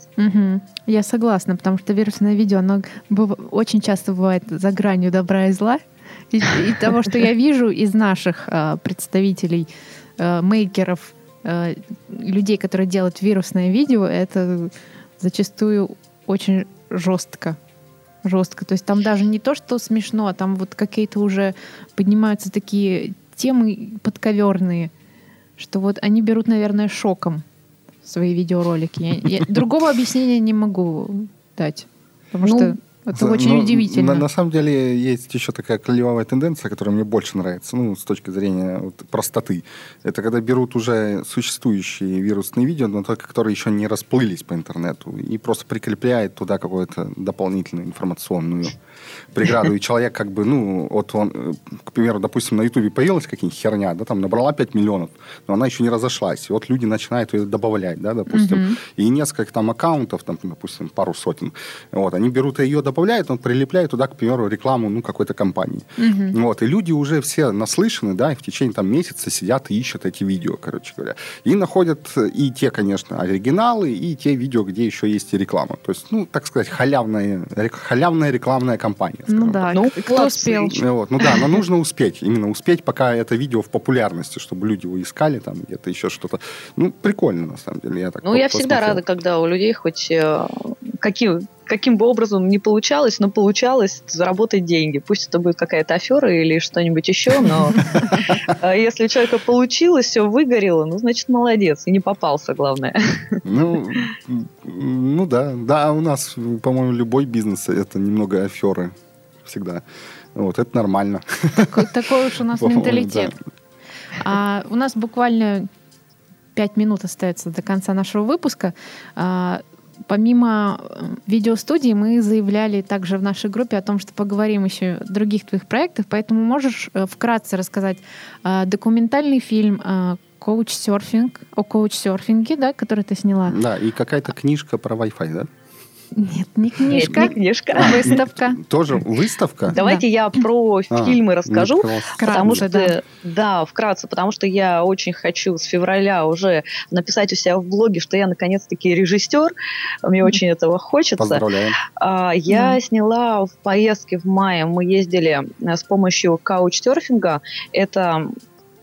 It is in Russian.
Мгм. Я согласна, потому что вирусное видео, оно очень часто бывает за гранью добра и зла. И, и того, что я вижу из наших а, представителей, а, мейкеров, а, людей, которые делают вирусное видео, это зачастую очень жестко. Жестко. То есть там даже не то, что смешно, а там вот какие-то уже поднимаются такие темы подковерные, что вот они берут, наверное, шоком свои видеоролики. Я- я другого объяснения не могу дать. Потому Ну, что это За- очень но удивительно. На, на самом деле есть еще такая клевая тенденция, которая мне больше нравится, ну, с точки зрения вот, простоты. Это когда берут уже существующие вирусные видео, но только которые еще не расплылись по интернету, и просто прикрепляют туда какую-то дополнительную информационную преграду. И человек как бы, ну, вот он, к примеру, допустим, на Ютубе появилась какая-нибудь херня, да, там набрала 5 миллионов, но она еще не разошлась. И вот люди начинают ее добавлять, да, допустим. И несколько там аккаунтов, там, допустим, пару сотен. Вот, они берут ее добавляют, он прилепляет туда, к примеру, рекламу, ну, какой-то компании. Вот, и люди уже все наслышаны, да, и в течение там месяца сидят и ищут эти видео, короче говоря. И находят и те, конечно, оригиналы, и те видео, где еще есть и реклама. То есть, ну, так сказать, халявная, халявная рекламная кампания. Ну скажем да, Ну, кто молодцы. успел. Вот, ну да, но нужно успеть, именно успеть, пока это видео в популярности, чтобы люди его искали, там где-то еще что-то. Ну, прикольно, на самом деле, я так Ну, по- я всегда посмотрел. рада, когда у людей хоть э, каким, каким бы образом не получалось, но получалось заработать деньги. Пусть это будет какая-то афера или что-нибудь еще, но э, если у человека получилось, все выгорело, ну, значит, молодец. И не попался, главное. Ну, ну да. Да, у нас, по-моему, любой бизнес это немного аферы всегда. Вот, это нормально. Такой, такой уж у нас менталитет. Да. А, у нас буквально пять минут остается до конца нашего выпуска. А, помимо э, видеостудии мы заявляли также в нашей группе о том, что поговорим еще о других твоих проектах, поэтому можешь э, вкратце рассказать э, документальный фильм коуч-серфинг, о коуч-серфинге, да, который ты сняла. Да, и какая-то книжка про Wi-Fi, да? Нет, не книжка. Нет, не книжка. А выставка. Тоже выставка? Давайте я про а, фильмы расскажу. Потому что, да, вкратце, потому что я очень хочу с февраля уже написать у себя в блоге, что я наконец-таки режиссер. Мне очень этого хочется. Поздравляю. А, я сняла в поездке в мае, мы ездили э, с помощью каучсерфинга. Это